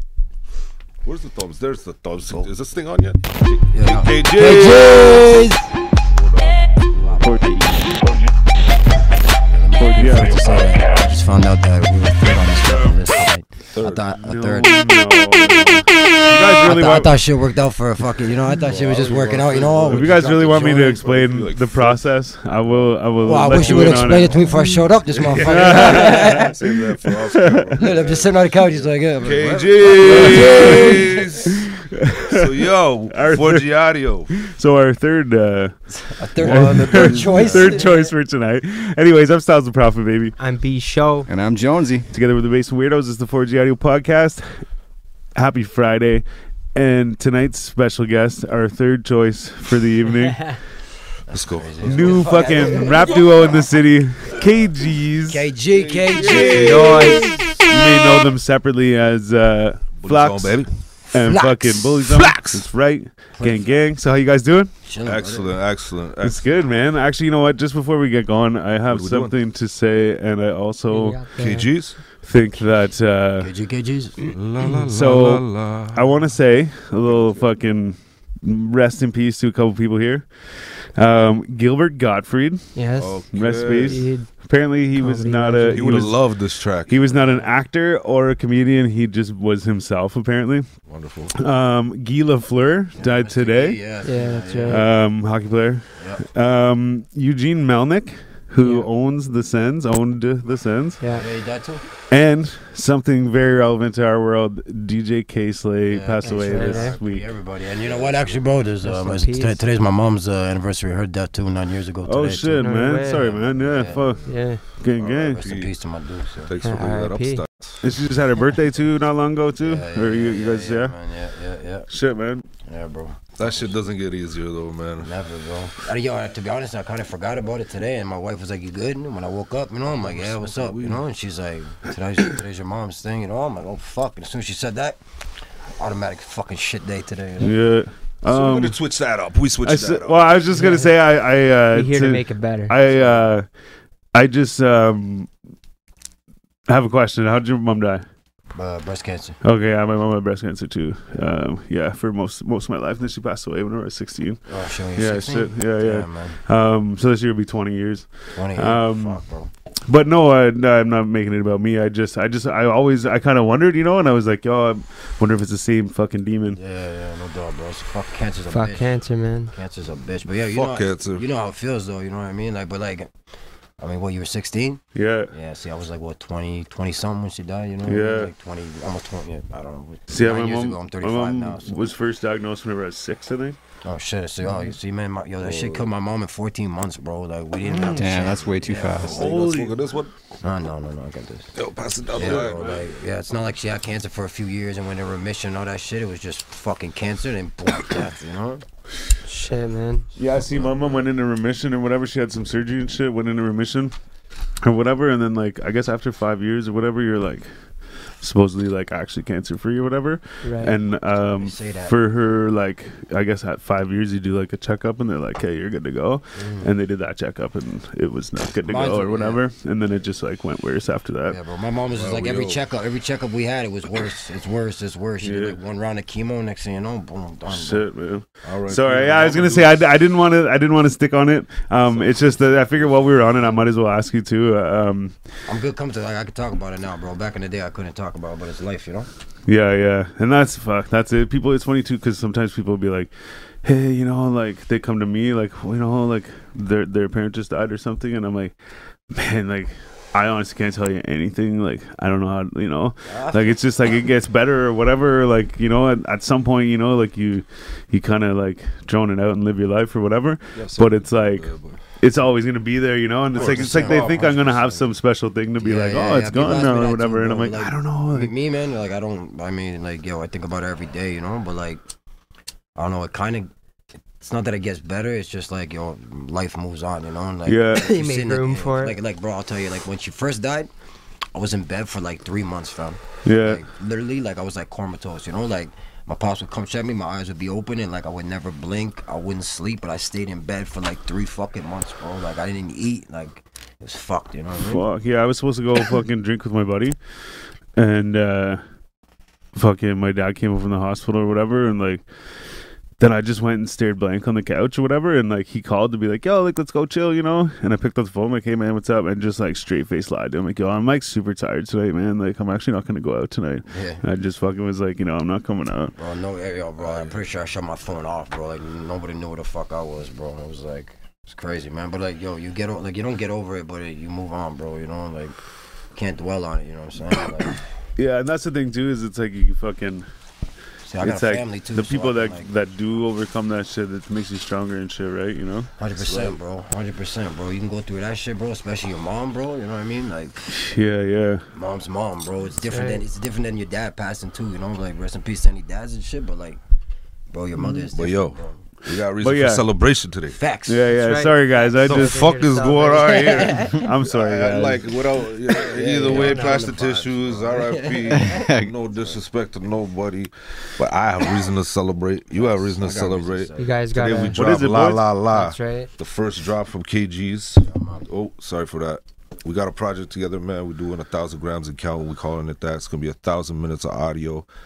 Where's the thumbs? There's the thumbs. Oh. Is this thing on yet? Yeah. KJ! Yeah, I just, saw that. I just found out that we were third on this fucking list tonight. I thought a third. I, You guys really thought- I want? thought shit worked out for a fucking. You know, I thought shit was just working out. You know. If you guys really want me to explain Like, the process, I will. I will Well, I let wish you you would in on explain it it. to me before I showed up. This motherfucker. Save that for off camera. Dude, I'm just sitting on the couch. He's like, yeah, but KJs! so, yo, Our Forgy Audio. So our third, a uh, third, third choice. third choice for tonight. Anyways, I'm Styles the Prophet, baby. I'm B Show. And I'm Jonesy. Together with the Bass Weirdos, it's the 4G Audio Podcast. Happy Friday. And tonight's special guest, our third choice for the evening, Let's go. new fucking rap duo in the city, KGs. KG, KG. Noise. You may know them separately as uh, Flocks baby. and Flocks. fucking Bully Zone. Flocks. That's right. Gang Gang. So how you guys doing? Chilling, brother. Excellent, excellent, It's excellent. good, man. Actually, you know what? Just before we get going, I have What are we doing? something to say, and I also KGs? think that uh, KG, KG's. La, la, la, So, la, la. I want to say a little fucking rest in peace to a couple people here. Um, Gilbert Gottfried. Yes. Okay. Rest in peace. Dude, Apparently, he was Comedy not a. legend. He You would have was, loved this track. he was not an actor or a comedian. He just was himself, apparently. Wonderful. Um, Guy Lafleur died today. Yeah. Yeah, that's right. Um, hockey player. Um, Eugene Melnick, who Yeah. owns the Sens, owned the Sens, Yeah. Yeah, he died too? and something very relevant to our world. DJ K. Slay Yeah, passed away Slay, this yeah. week. Everybody, and you know what? Actually, bro, there's Rest um, in it's- peace. today- today's my mom's uh, anniversary. Her death too, nine years ago. Today, Oh too. shit, No man! way. Sorry, man. Yeah, Yeah. fuck, Yeah. gang, gang. Rest in peace to my dude. So. Thanks for bringing that up, R.I.P. Stas. And she just had her birthday too, not long ago too. or you, you guys, yeah. man, yeah, yeah, yeah, Shit, man. yeah, bro. That shit doesn't get easier, though, man. Never, bro. I, yo, to be honest, I kind of forgot about it today, and my wife was like, "You good?" And when I woke up, you know, I'm like, "Yeah, what's up?" You know, and she's like, "Today's today's your mom's thing," you know. I'm like, "Oh fuck!" And as soon as she said that, automatic fucking shit day today. You know? Yeah. so we're Um, gonna switch that up. We switch I that said, up. well, I was just gonna say, I, I, uh, We're here to- to make it better. I, uh, I just um, have a question. How did your mom die? Uh, breast cancer. Okay, yeah, my mom had breast cancer too. Um, yeah, for most most of my life. Then she passed away when I was 16. Oh, shit, when Yeah, you're 16? shit. Yeah, yeah. man. Um, so this year will be 20 years. 20, Um, fuck, bro. But no, I, no, I'm not making it about me. I just, I just, I always, I kind of wondered, you know, and I was like, yo, I wonder if it's the same fucking demon. Yeah, yeah, no doubt, bro. It's, fuck, cancer's a Fuck bitch. cancer, man. Cancer's a bitch. But yeah, you Fuck know, cancer. You know how it feels, though. You know what I mean? Like, but like, I mean, what you were 16? Yeah. Yeah, see, I was like, what, 20, 20 something when she died, you know? Yeah. Like 20, almost 20, yeah, I don't know. See, Nine my years mom, ago, I'm my 35 mom now. So. was first diagnosed whenever I was six, I think. oh, shit. See, oh, you see, man, my, yo, that shit killed my mom in 14 months, bro. Like, we didn't have a Damn, chance. that's way too fast. Hey, you wanna smoke at this one? No, no, no, no, I got this. Yo, pass it down Yeah, the line, bro, man. like, yeah, it's not like she had cancer for a few years and went in remission and all that shit. It was just fucking cancer and boom, death, you know? Shit, man. Yeah, see, my mom went into remission or whatever. She had some surgery and shit, went into remission or whatever. And then, like, I guess after five years or whatever, you're like supposedly like actually cancer free or whatever. Right. And um, They say that. for her, like, I guess at five years, you do like a checkup and they're like, hey, you're good to go. Mm. And they did that checkup and it was not good to Mine's- go or whatever. And then it just like went worse after that. Yeah, bro. My mom was just Well, like we every all- checkup, every checkup we had, it was worse. It's worse. It's worse. She Yeah. did like one round of chemo. Next thing you know, boom, done. Shit. Shit, man. All right. Sorry, cool. yeah, I was Mama gonna do say it. I, I didn't want to I didn't want to stick on it. Um, it's just that I figured while we were on it, I might as well ask you too. uh, Um, I'm good. Come to like I can talk about it now, bro. Back in the day, I couldn't talk about it, but it's life, you know. Yeah, yeah, and that's fuck. That's it. People, it's funny too because sometimes people be like, "Hey, you know, like they come to me, like you know, like their their parent just died or something," and I'm like, "Man, like I honestly can't tell you anything. Like I don't know how you know. Like it's just like it gets better or whatever. Like you know, at, at some point, you know, like you you kind of like drone it out and live your life or whatever. Yes, but sir. it's like." Yeah, but- It's always gonna be there, you know, and it's like it's like they think I'm gonna have some special thing to be oh, Yeah, like, yeah, oh, yeah. it's People gone ask me now that or too, whatever, and I'm bro, like, like- I don't know, like, me, man, like I don't. I mean, like yo, I think about it every day, you know. But like, I don't know. It kind of. It's not that it gets better. It's just like yo, life moves on, you know. And, like, Yeah. you You make sitting there- room for it. Like, like, bro, I'll tell you. Like when she first died, I was in bed for like three months, fam. yeah. Like, literally, like I was like comatose, you know, like my pops would come check me, my eyes would be open, and like I would never blink, I wouldn't sleep, but I stayed in bed for like three fucking months, bro. Like I didn't eat, like It's fucked, you know. What I mean? Fuck yeah! I was supposed to go fucking drink with my buddy, and uh, fucking my dad came up from the hospital or whatever, and like. Then I just went and stared blank on the couch or whatever, and like he called to be like, "Yo, like let's go chill," you know. And I picked up the phone, like, "Hey man, what's up?" And just like straight face lied to him, like, "Yo, I'm like super tired tonight, man. Like I'm actually not gonna go out tonight." Yeah. And I just fucking was like, you know, I'm not coming out. Bro, no, yeah, yo, bro. I'm pretty sure I shut my phone off, bro. Like nobody knew where the fuck I was, bro. It was like it's crazy, man. But like, yo, you get o- like you don't get over it, but uh, you move on, bro. You know, like can't dwell on it. You know what I'm saying? Like, Yeah, and that's the thing too is it's like you fucking see, I got it's a like family too. the so people I can, that like, that do overcome that shit that makes you stronger and shit, right? You know? Hundred percent, bro. Hundred percent, bro. You can go through that shit, bro. Especially your mom, bro. You know what I mean? Like Yeah, yeah. mom's mom, bro. It's different than Right. it's different than your dad passing too. You know, like rest in peace to any dads and shit. But like, bro, your mother is. But different, yo. bro. We got a reason But yeah. for celebration today. facts. Yeah, yeah. That's right. Sorry guys, I The just fuck is going on here? I'm sorry I- I guys. uh, like without either yeah, way, I'm down plastic with the vibes, tissues, RFP. no disrespect to nobody, but I have reason to celebrate. You have reason to I got reason to celebrate. celebrate. You guys got Today we to. What is dropped it, La boys? La La. That's right. The first drop from KG's. Oh, sorry for that. We got a project together, man. We're doing a thousand grams and counting. We're calling it that. It's gonna be a thousand minutes of audio,